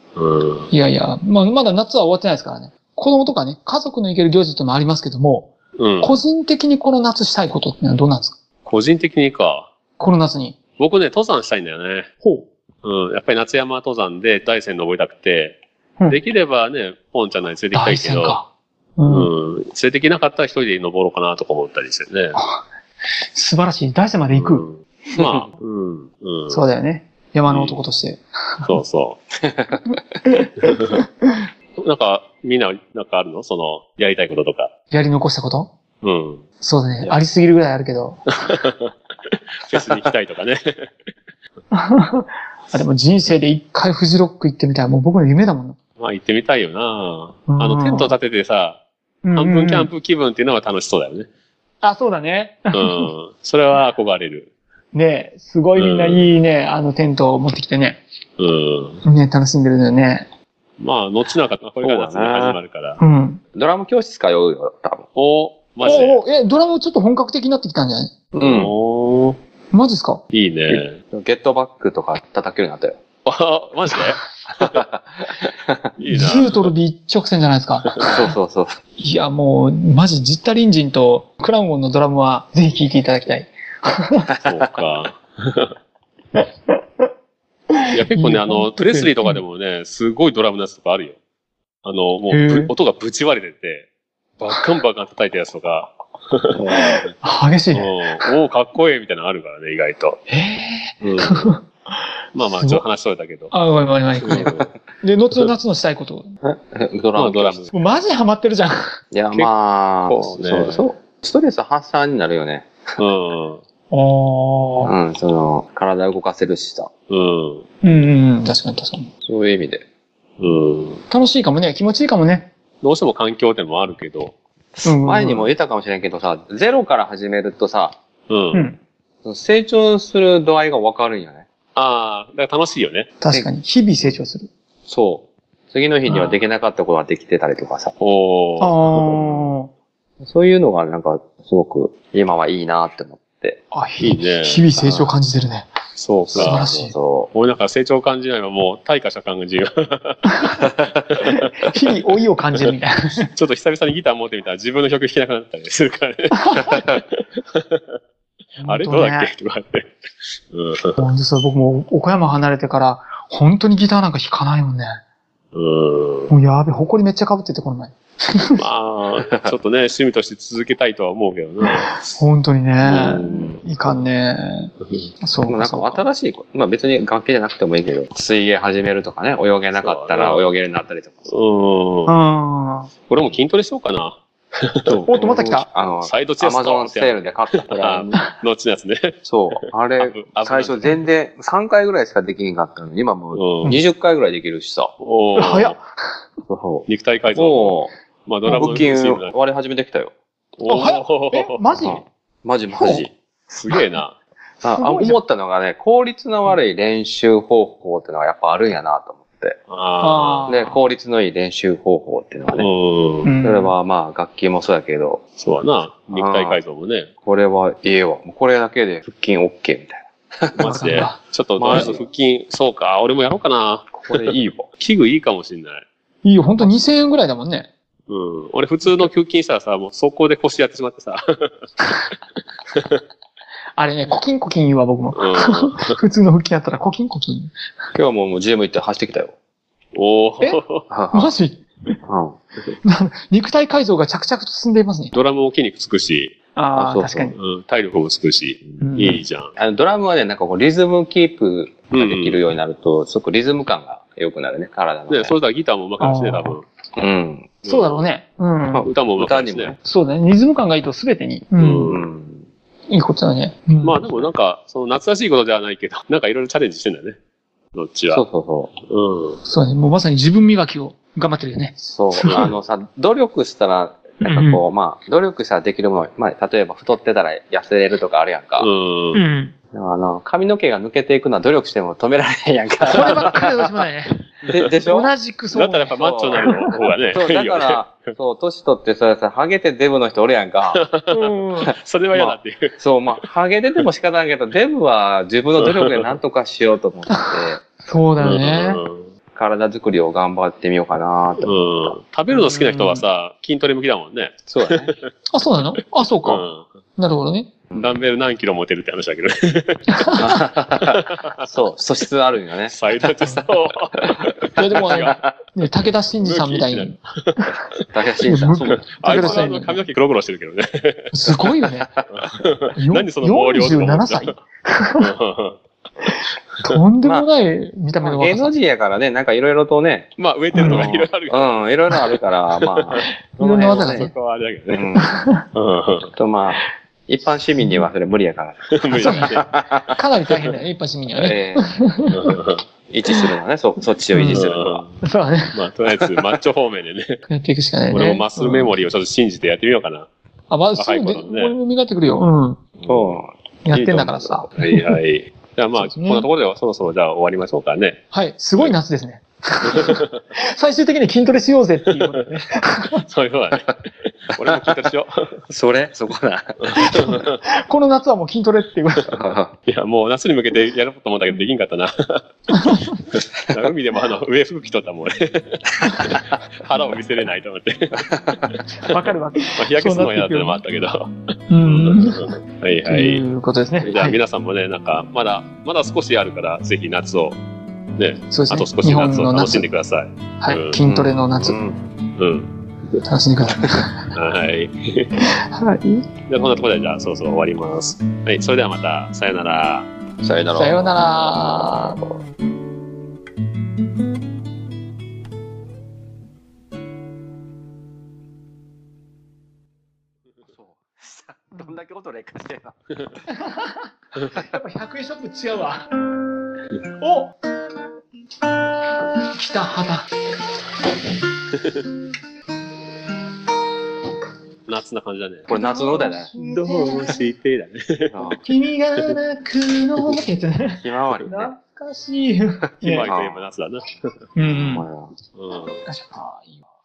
いやいや、まあ、まだ夏は終わってないですからね。子供とかね、家族の行ける行事ってのもありますけども、うん。個人的にこの夏したいことってのはどうなんですか個人的にか。この夏に。僕ね、登山したいんだよね。ほうん。やっぱり夏山登山で大山登りたくて、うんできればね、ポンちゃんのに連れて行きた大いけ戦ど、か。うん。うん。連れて行けなかったら一人で登ろうかなとか思ったりしてね。素晴らしい。大戦まで行く。うんまあ、うん。うん。そうだよね。山の男として。そうそう。 なんか、みんな、なんかあるのその、やりたいこととか。やり残したことうん。そうだいね。やありすぎるぐらいあるけ ど。フェスに行きたいとかね。 あ、でも人生で一回フジロック行ってみたい。もう僕の夢だもんな。まあ行ってみたいよなうんあの、テント立ててさ、うん半分キャンプ。プ気分っていうのは楽しそうだよね。あ、そうだね。うん。それは憧れる。ねえ、すごいみんないいね、あのテントを持ってきてね。うん。ね、楽しんでるんだよね。まあ、後なんか、これから夏に始まるから。うん。ドラム教室通うよ、多おマジで。おうおうえ、ドラムちょっと本格的になってきたんじゃない分。おーマジっすかいいね。うん。ゲットバックとか叩けるようになったよ。あ、マジでいいなズートルで一直線じゃないですか。そうそうそ いや、もう、マジ、ジッタリンジンとクラウンゴンのドラムは、ぜひ聴いていただきたい。そうか。いや、結構ね、あの、プレスリーとかでもね、すごいドラムのやつとかあるよ。あの、もうへぶー、音がぶち割れてて、バッカンバッカン叩いたやつと か、う。激しいね。うんおお、かっこええみたいなのあるからね、意外と。ええうんまあまあ、すごいちょっと話しとれたけど。あ、ごめんごめんごめん。 で、後々夏のしたいこと。もドラまあ、ドム教ラ室。ム。うマジハマって るじゃん。いや、まあ、結構ねそうそう。ストレス発散になるよね。うん。おー。うん、その、体動かせるしさ。うん。うんうんうん、確かに確かに。そういう意味で。うん。楽しいかもね、気持ちいいかもね。どうしても環境でもあるけど、うん。前にも言ったかもしれんけどさ、ゼロから始めるとさ、うん。うん。成長する度合いがわかるんよね。ああ、だから楽しいよね。確かに。日々成長する。そう。次の日にはできなかったことができてたりとかさ。おあお。ー。そういうのがなんか、すごく、今はいいなって思って。あ、いいね日々成長感じて るね。そう素晴らか。しいそ俺なんか成長感じないわ、もう退化した感じ が。日々老いを感じるみたいな。ちょっと久々にギター持ってみたら自分の曲弾けなくなったりするからね。 あれどうだっけとかって。う本当そう、僕も岡山離れてから、本当にギターなんか弾かないもんね。 ん。うもうやべ、埃めっちゃ被ってて、この前。ん。まあ、ちょっとね、趣味として続けたいとは思うけどね。本当にうね。んいかんね。そうう。もうなんそかうか新しいこと、まあ別に楽器じゃなくてもいいけど、水泳始めるとかね、泳げなかったらそうだね泳げるようになったりとか。うん。うん。俺も筋トレしようかな。おっとまた来た。あの、サイドチェアストマゾンセールで買ったかあら、後のやつね。そう。あれ危ない、最初全然3回ぐらいしかできんかったのに、今もううん。 20回ぐらいできるしさ。おー早っ。そ肉体改う。造。もまあ、う、ドラム腹の筋チームだ。割れ始めてきたよ。おあ早えー、マジうんマジマジ。すげえな。あすあごいじゃん思ったのがね、効率の悪い練習方法ってのはやっぱあるんやなと思って。ああで、効率のいい練習方法っていうのはあ。ね、う。うんんそれはまあ楽器もそうやけど、そうだな。肉体改造もね。これはいいわ。もうこれだけで腹筋 OK みたいな。マジでわかんない。ちょっと、ドラムの腹筋、そうか。俺もやろうかな。これいいわ。器具いいかもしんない。いいよ、ほんと2000円ぐらいだもんね。うん。俺普通の給金したらさ、もう速攻で腰やってしまってさ。 あれね、コキンコキン言うわ、僕 も。うん。普通の腹筋やったらコキンコキン。今日ももうジム行って走ってきたよ。おお。マジうん肉体改造が着々と進んでいますね。ドラムも筋肉つくし、ああ、そう確そうかに。うん、体力もつくし、うんいいじゃん。あの、ドラムはね、なんかこう、リズムキープができるようになると、すごくリズム感が良くなるね、体の、ね。ね、それだらギターも上手くなるしね、あー多分。うん。そうだろうね。うん。あ歌も上手くなるし歌にもねね。そうだね。リズム感がいいと全てに。ううんん。うん。いいことだね。うんまあでもなんか、その夏らしいことではないけど、なんかいろいろチャレンジしてんだよね。どっちそうは。そうそう。うん。そうだね。もうまさに自分磨きを頑張ってるよね。そう。あのさ、努力したら、なんかこう、まあ、努力したらできるもの、まあ、例えば太ってたら痩せれるとかあるやんか。うん。ん。でもあの、髪の毛が抜けていくのは努力しても止められへんやんそれか。ばっかりはどうしようもないね。ででしょ同じくそう。だったらやっぱマッチョになる方がね、そう、いいだよかね。ら、そう、年取ってさ、さ、ハゲてデブの人おるやんか。うん。それは嫌だっていう。そう、まあ、ハゲてても仕方ないけど、デブは自分の努力で何とかしようと思って、そうだよね。体作りを頑張ってみようかなうと。ん。うん。食べるの好きな人はさ、筋トレ向きだもんね。そうだね。あ、そうなのあ、そうか。うなるほどね。ん。ダンベル何キロ持てるって話だけど ね。そう、素質あるんよね。最大とそう。いやでもね、ね武田真治さんみたい武に。高橋慎さん。そうあい武つ田さはあんの髪の毛黒々してるけどね。すごいよね。よ何その毛量とか思47ってた歳とんでもない見た目まあの芸若さ能。人やからね、なんかいろいろとね、 まあ、植えてるのがいろいろあるけど、うん、いろいろあるから、 まあ、いろんな技がそね。こはあれだけうどね。うん、んとまあ、一般市民にはそれ無理やから。無理だね。かなり大変だよね、一般市民 にはね。ええ維持するのはね、そ、そっちを維持するのは。そうだね。まあ、とりあえず、マッチョ方面でね。 やっていくしかない俺もねマ。ッスルメモリーをちょっと信じてやってみようかな。あ、まあ、そう若ね。い頃ね俺も磨いてくるよ。そうん。やってんだからさ。はいはい。じゃあまあ、こそうんですねなところではそろそろじゃあ終わりましょうかね。はい、すごい夏ですね。 最終的に筋トレしようぜっていうことでね。 そういうことだね。俺も聞いたしよう。それそこだ。この夏はもう筋トレっていう。う。いや、もう夏に向けてやろうと思ったけどできんかったな。 海でもあの、上服着とったもん俺。 腹を見せれないと思って。わかるわかる。まあ、日焼けするのは嫌だってのもあったけど。ううんん。はいとはい。いうことですね。じゃあはい皆さんもね、なんか、まだ、まだ少しあるから、ぜひ夏を、ね、そうですあね。と少日し本夏をの楽しん夏で。ください。はうんい。筋トレの夏う。んうん。楽しんでください。はい。はい。じゃあこんなところで、じゃあ、そろそろ終わります。はい。それではまた、さよなら。さよなら。さようなら。どんだけ音劣化してるのやっぱ100円ショップ違うわ。お北畑。夏な感じだね。これ夏の歌だね。どうしてだね。君が泣くのってやつね。ひまわりね。懐かしい。ひまわりといえば夏だな。うん。まあうん。ああ、いいわ。